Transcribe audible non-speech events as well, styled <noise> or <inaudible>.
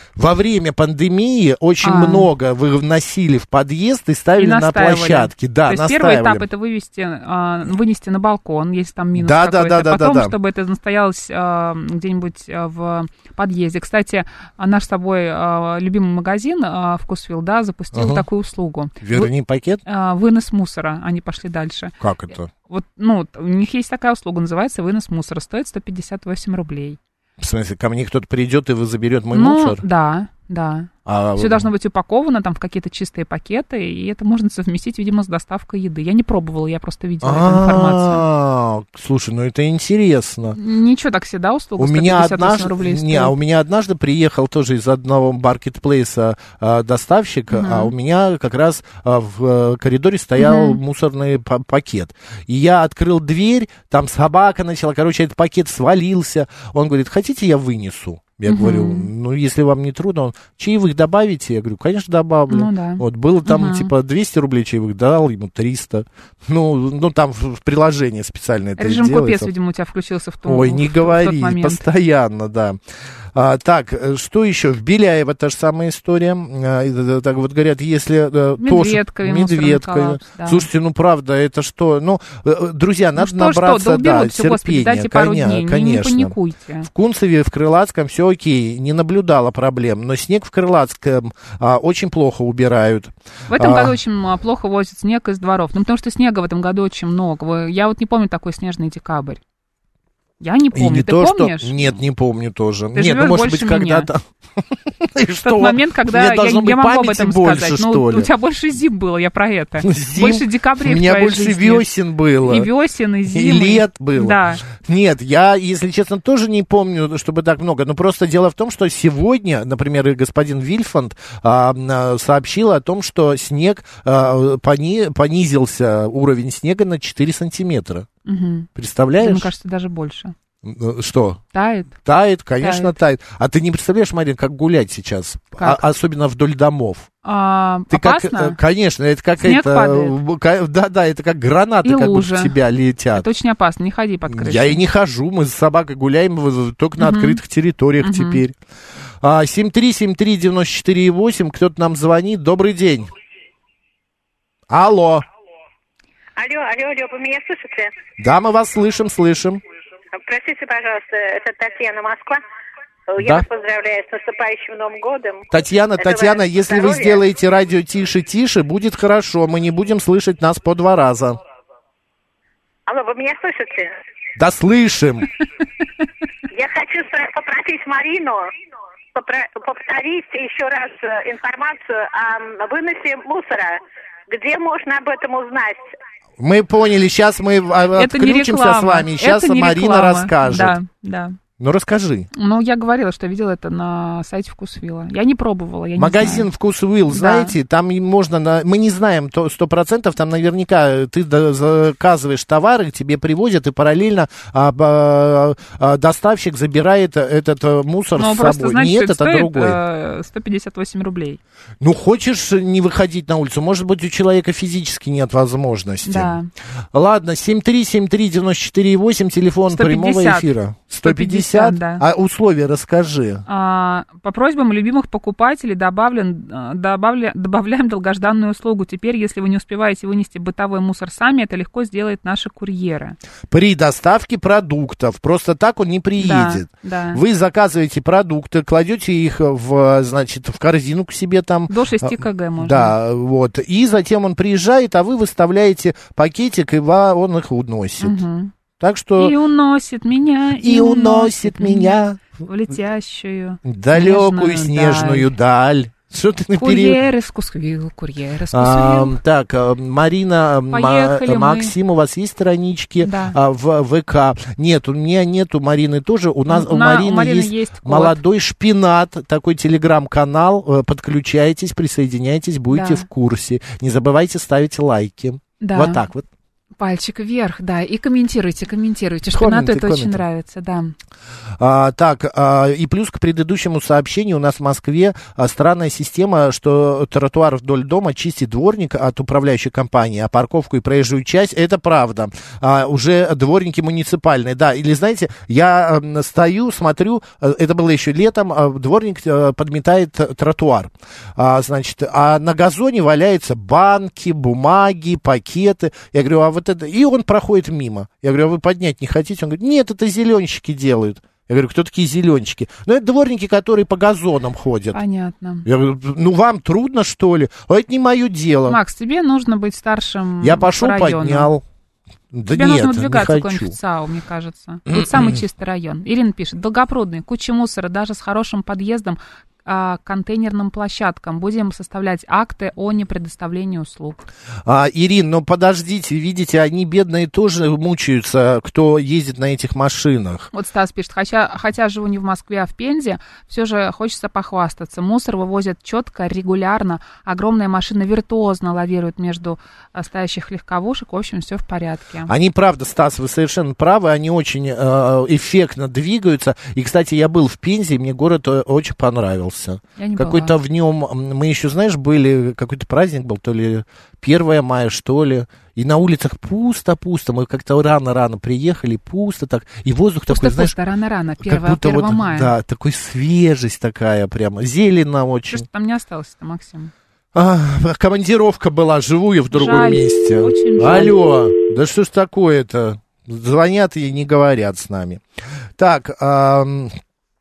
Во время пандемии очень А. много выносили в подъезд и ставили И на настаивали. площадке. Да, То есть настаивали. первый этап это вывести, а, вынести на балкон, если там минус Да, да, какой-то. да, да, да, Потом, да. чтобы это настоялось а, где-нибудь а, в подъезде. Кстати, а, наш с тобой а, любимый магазин а, Вкусвилл, да, запустил Ага. такую услугу. Вы- Верни пакет. а, вынос мусора, они пошли дальше. Как это? Вот, ну, у них есть такая услуга, называется вынос мусора, стоит 158 рублей. В смысле, ко мне кто-то придет и вы- заберет мой ну, мусор? да, да. А, Все должно быть упаковано там в какие-то чистые пакеты, и это можно совместить, видимо, с доставкой еды. Я не пробовала, я просто видела эту информацию. А, Слушай, ну это интересно. Ничего так всегда услуга У меня 158 однажды, рублей не, а у стоит. меня однажды приехал тоже из одного маркетплейса а, доставщик, а у меня как раз а, в э, коридоре стоял мусорный па- пакет. И я открыл дверь, там собака начала, короче, этот пакет свалился. Он говорит, хотите, я вынесу? Я говорю, ну, если вам не трудно, он, чаевых добавите? Я говорю, конечно, добавлю. Ну да. Вот, было там, типа, 200 рублей чаевых, дал ему 300. Ну, ну там в, в приложении специально это Режим купец, делается. видимо, у тебя включился в том Ой, не в, тот говори, момент. постоянно, да. А, так, э, что еще? В Беляево та же самая история. А, и, э, так вот говорят, если... э, то, что- Медведкове, Медведкове. мусорный коллапс, да. Слушайте, ну правда, это что? Ну, э, друзья, Ну надо что, набраться, что, да, да, уберут все, господи, терпения. дайте пару коня- дней, не- конечно. не паникуйте. В Кунцеве, в Крылатском все окей, не наблюдала проблем, но снег в Крылатском а, очень плохо убирают. В этом А, году очень а, плохо возят снег из дворов. Ну, потому что снега в этом году очень много. Вы- Я вот не помню такой снежный декабрь. Я не и помню. не Ты то, помнишь? что... Нет, не помню тоже. Ты Нет, ну, живешь может быть, больше меня. <laughs> когда-то... И В тот момент, когда Мне я, должно я быть могу об памяти этом больше, сказать. что ну, ли? Ну, у тебя больше зим было, я про это. <laughs> Зим? Больше декабрей У в меня твоей больше жизни. весен было. И весен, и И зимы. лет было. Да. Нет, я, если честно, тоже не помню, чтобы так много. Но просто дело в том, что сегодня, например, и господин Вильфанд а, м, сообщил о том, что снег а, пони- понизился уровень снега на 4 сантиметра. Мгм. Да, Представляешь? Мне кажется, даже больше. Э, Что? Тает. Тает, конечно, тает. А ты не представляешь, Марин, как гулять сейчас, Как? А- особенно вдоль домов. А, Ты как, опасно? э, конечно, это как Снег это, да, да, это как гранаты, И как бы в лужи. тебя летят. Это очень опасно. Не ходи под крышу. Я и не хожу, мы с собакой гуляем в- в- только на открытых территориях теперь. А, 7373948, кто-то нам звонит. Добрый день. Алло. Алло, алло, алло, вы меня слышите? Да, мы вас слышим, слышим. Простите, пожалуйста, это Татьяна Москва. Я Да. вас поздравляю с наступающим Новым годом. Татьяна, Это Татьяна, ваше если вы здоровье. сделаете радио тише-тише, будет хорошо. Мы не будем слышать нас по два раза. Алло, вы меня слышите? Да слышим. Я хочу с- попросить Марину попро- повторить еще раз э, информацию о м, выносе мусора. Где можно об этом узнать? Мы поняли, сейчас мы а, Это не отключимся реклама. с вами. Сейчас это не Марина реклама. расскажет. Да, да. Ну расскажи. Ну, я говорила, что видела это на сайте Вкусвилла. Я не пробовала, я не Магазин знаю. «Вкус Уилл», знаете, там и можно, на- мы не знаем то- сто процентов, там наверняка э, ты да- заказываешь товары, тебе привозят, и параллельно а, ба- а, доставщик забирает э, этот э, мусор Ну, с просто, собой. знаешь, не что этот, это а стоит другой. э, 158 рублей. Ну, хочешь э, не выходить на улицу, может быть, у человека физически нет возможности. Да. Ладно, 7373948, телефон прямого 150. эфира. 150, да. А условия расскажи. А, по просьбам любимых покупателей добавлен, а, добавля- добавляем долгожданную услугу. Теперь, если вы не успеваете вынести бытовой мусор сами, это легко сделают наши курьеры. при доставке продуктов. Просто так он не приедет. Да, да. Вы заказываете продукты, кладете их в, значит, в корзину к себе там. До 6 А, кг можно. Да, вот. И затем он приезжает, а вы выставляете пакетик, и ва- он их уносит. Так что И уносит меня, Э, и, уносит меня в летящую в далекую снежную снежную даль. Что ты на пере- Курьеры с Кусквилл, курьеры с А, Кусквилл. так, э, Марина, э, Ма- Поехали мы. Максим, у вас есть странички Да. а, в ВК? Нет, у меня нет, у Марины тоже. У нас у На- у Марины, Марины есть, есть код. молодой шпинат, такой телеграм-канал. Э, Подключайтесь, присоединяйтесь, будете Да. в курсе. Не забывайте ставить лайки. Да. Вот так вот. Пальчик вверх, да. И комментируйте, комментируйте. Шпинату Комменты, это очень комменты. нравится, да. А, так, а, и плюс к предыдущему сообщению у нас в Москве а, странная система, что тротуар вдоль дома чистит дворник от управляющей компании, а парковку и проезжую часть, это правда. А, уже дворники муниципальные, да. Или, знаете, я м, стою, смотрю, э, это было еще летом, а, дворник э, подметает э, тротуар. А, значит, а на газоне валяются банки, бумаги, пакеты. Я говорю, а вот это... И он проходит мимо. Я говорю, а вы поднять не хотите? Он говорит, нет, это зеленщики делают. Я говорю, кто такие зеленчики? Ну, это дворники, которые по газонам ходят. А Понятно. Я говорю, ну вам трудно, что ли? А это не мое дело. Макс, тебе нужно быть старшим Я пошел, по району. поднял. Да Тебе нет, нужно не выдвигаться хочу. М-м-м. куда-нибудь в ЦАУ, мне кажется. Будет самый чистый район. Ирина пишет. Долгопрудный, куча мусора, даже с хорошим подъездом а, к контейнерным площадкам. Будем составлять акты о непредоставлении услуг. А, Ирин, ну подождите, видите, они бедные тоже мучаются, кто ездит на этих машинах. Вот Стас пишет, хотя, хотя живу не в Москве, а в Пензе, все же хочется похвастаться. Мусор вывозят четко, регулярно. Огромная машина виртуозно лавирует между а, стоящих легковушек. В общем, все в порядке. Они, правда, Стас, вы совершенно правы, они очень э, эффектно двигаются. И, кстати, я был в Пензе, и мне город э, очень понравился. Я не Какой-то была. в нем, м, мы еще, знаешь, были, какой-то праздник был, то ли 1 мая, что ли. И на улицах пусто-пусто. Мы как-то рано-рано приехали, пусто так. И воздух такой, знаешь, Пусто-пусто, рано-рано, 1, как будто вот, мая. да, такой свежесть такая прямо, зелено Что очень. ж ты там не осталось-то, Максим? А, командировка была, живу я в другом Жаль, месте. очень жаль. Алло, да что ж такое-то? Звонят и не говорят с нами. Так, ам,